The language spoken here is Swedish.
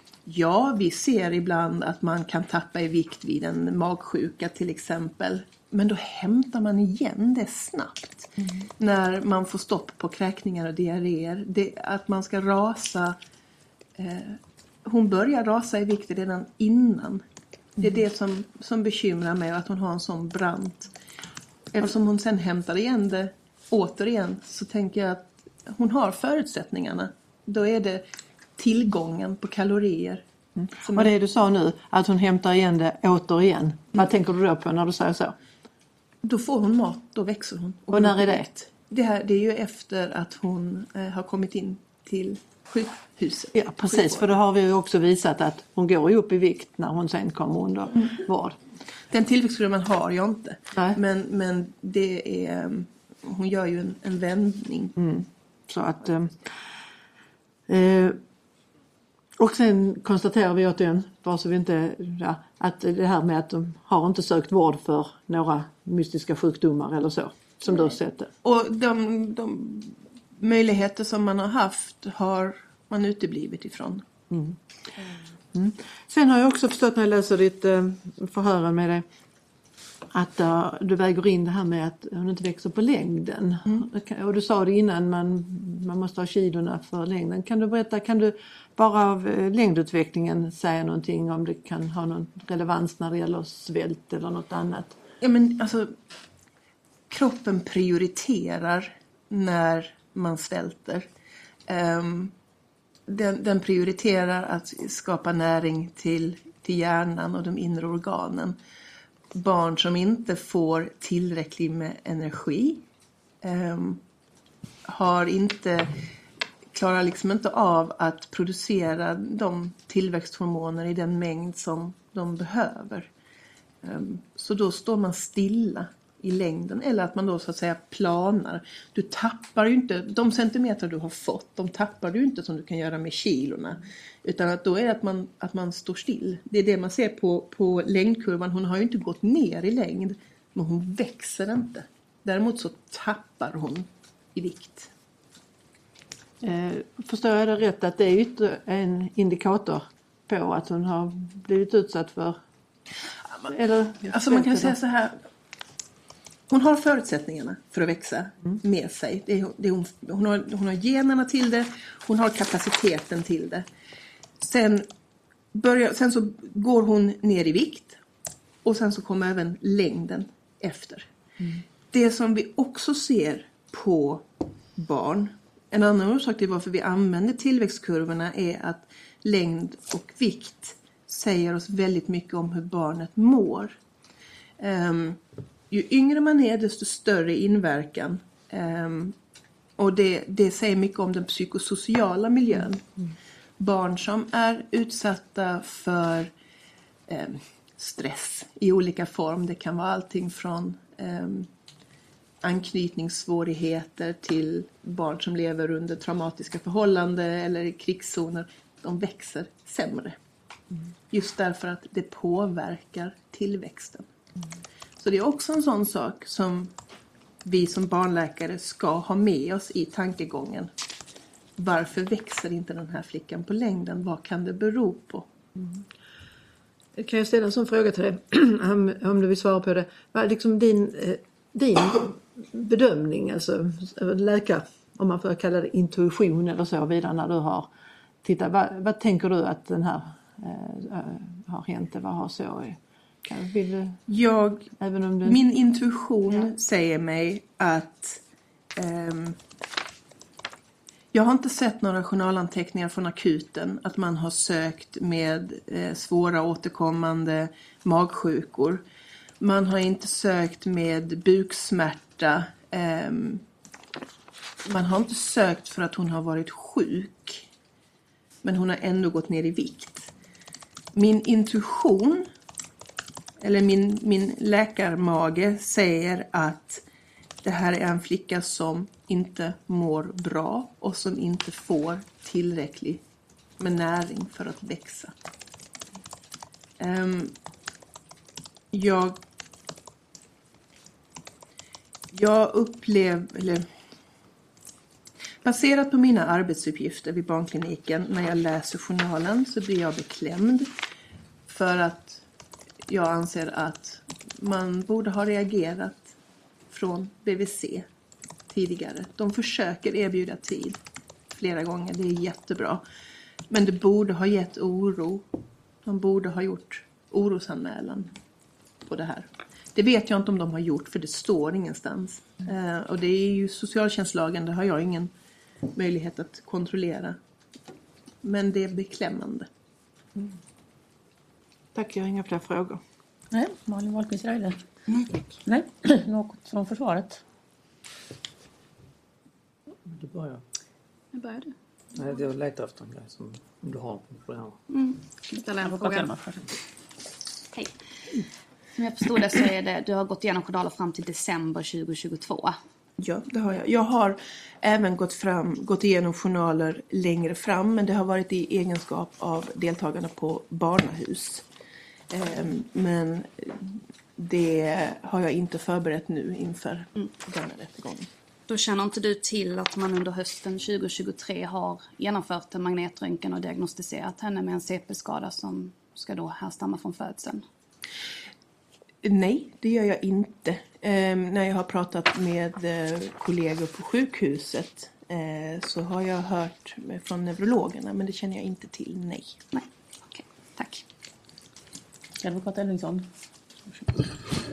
Ja, vi ser ibland att man kan tappa i vikt vid en magsjuka till exempel. Men då hämtar man igen det snabbt. När man får stopp på kräkningar och diarréer. Det, att man ska rasa. Eh, hon börjar rasa i vikt redan innan. Det är det som, som bekymrar mig, att hon har en sån brant. Eftersom hon sen hämtar igen det återigen så tänker jag att hon har förutsättningarna. Då är det tillgången på kalorier. Som Och det du sa nu, att hon hämtar igen det återigen. Vad tänker du då på när du säger så? Då får hon mat, då växer hon. Och när är det? Det, här, det är ju efter att hon eh, har kommit in till sjukhuset. Ja precis, för då har vi ju också visat att hon går ju upp i vikt när hon sen kommer under vård. Den tillväxtkurvan har jag inte. Nej. Men, men det är, eh, hon gör ju en, en vändning. Så att, eh, eh, och sen konstaterar vi återigen, bara så vi inte, ja, att det här med att de har inte sökt vård för några mystiska sjukdomar eller så, som du har sett det. Och de, de möjligheter som man har haft har man uteblivit ifrån. Sen har jag också förstått när jag läser ditt eh, förhören med dig att eh, du väger in det här med att hon inte växer på längden. Och du sa det innan, man, man måste ha kilorna för längden. Kan du berätta, kan du bara av eh, längdutvecklingen säga någonting om det kan ha någon relevans när det gäller svält eller något annat? Ja, men alltså, kroppen prioriterar när man svälter. Ehm, den, den prioriterar att skapa näring till, till hjärnan och de inre organen. Barn som inte får tillräckligt med energi ehm, har inte, klarar liksom inte av att producera de tillväxthormoner i den mängd som de behöver. Ehm, så då står man stilla i längden eller att man då så att säga planar. Du tappar ju inte, de centimeter du har fått, de tappar du inte som du kan göra med kilorna. Utan att då är det att man, att man står still. Det är det man ser på, på längdkurvan, hon har ju inte gått ner i längd, men hon växer inte. Däremot så tappar hon i vikt. Eh, förstår jag det rätt att det är en indikator på att hon har blivit utsatt för eller, Alltså man kan säga så här. Hon har förutsättningarna för att växa med sig. Det är, det är hon, hon, har, hon har generna till det, hon har kapaciteten till det. Sen, börjar, sen så går hon ner i vikt och sen så kommer även längden efter. Det som vi också ser på barn, en annan orsak till varför vi använder tillväxtkurvorna är att längd och vikt säger oss väldigt mycket om hur barnet mår. Um, ju yngre man är desto större inverkan. Ehm, och det, det säger mycket om den psykosociala miljön. Barn som är utsatta för ehm, stress i olika form. Det kan vara allting från ehm, anknytningssvårigheter till barn som lever under traumatiska förhållanden eller i krigszoner. De växer sämre. Just därför att det påverkar tillväxten. Så det är också en sån sak som vi som barnläkare ska ha med oss i tankegången. Varför växer inte den här flickan på längden? Vad kan det bero på? Kan jag ställa en sån fråga till dig? om, du vill svara på det. Vad är liksom din, eh, din bedömning, alltså läkare, om man får kalla det intuition eller så vidare när du har tittat. Vad, vad tänker du att den här eh, har hänt? Vad har så? Du, Jag, du... min intuition säger mig att ehm, jag har inte sett några journalanteckningar från akuten att man har sökt med eh, svåra återkommande magsjukor. Man har inte sökt med buksmärta. ehm, man har inte sökt för att hon har varit sjuk. Men hon har ändå gått ner i vikt. Min intuition, eller min, min läkarmage säger att det här är en flicka som inte mår bra och som inte får tillräckligt med näring för att växa. Ehm, jag jag upplever, baserat på mina arbetsuppgifter vid barnkliniken när jag läser journalen så blir jag beklämd för att jag anser att man borde ha reagerat från BVC tidigare. De försöker erbjuda tid flera gånger, det är jättebra. Men det borde ha gett oro. De borde ha gjort orosanmälan på det här. Det vet jag inte om de har gjort för det står ingenstans. Eh, och det är ju socialtjänstlagen, det har jag ingen möjlighet att kontrollera. Men det är beklämmande. Mm. Tack, jag har inga fler frågor. Nej, Malin Wahlqvist Reide. Nej, något från försvaret? Du börjar. Nu börjar du. Nej, jag letar efter en grej som om du har på. Ställa en Jag fråga. frågar först. Hej. Som jag förstod det så är det, du har gått igenom journaler fram till december 2022. Ja, det har jag. Jag har även gått, fram, gått igenom journaler längre fram men det har varit i egenskap av deltagarna på barnahus. Ehm, Men det har jag inte förberett nu inför denna rättegången. Då känner inte du till att man under hösten 2023 har genomfört en magnetröntgen och diagnostiserat henne med en CP-skada som ska då härstamma från födseln? Nej, det gör jag inte. Ehm, när jag har pratat med eh, kollegor på sjukhuset eh, så har jag hört från neurologerna men det känner jag inte till, nej. Nej, okej. Tack. Advokat Elvingsson.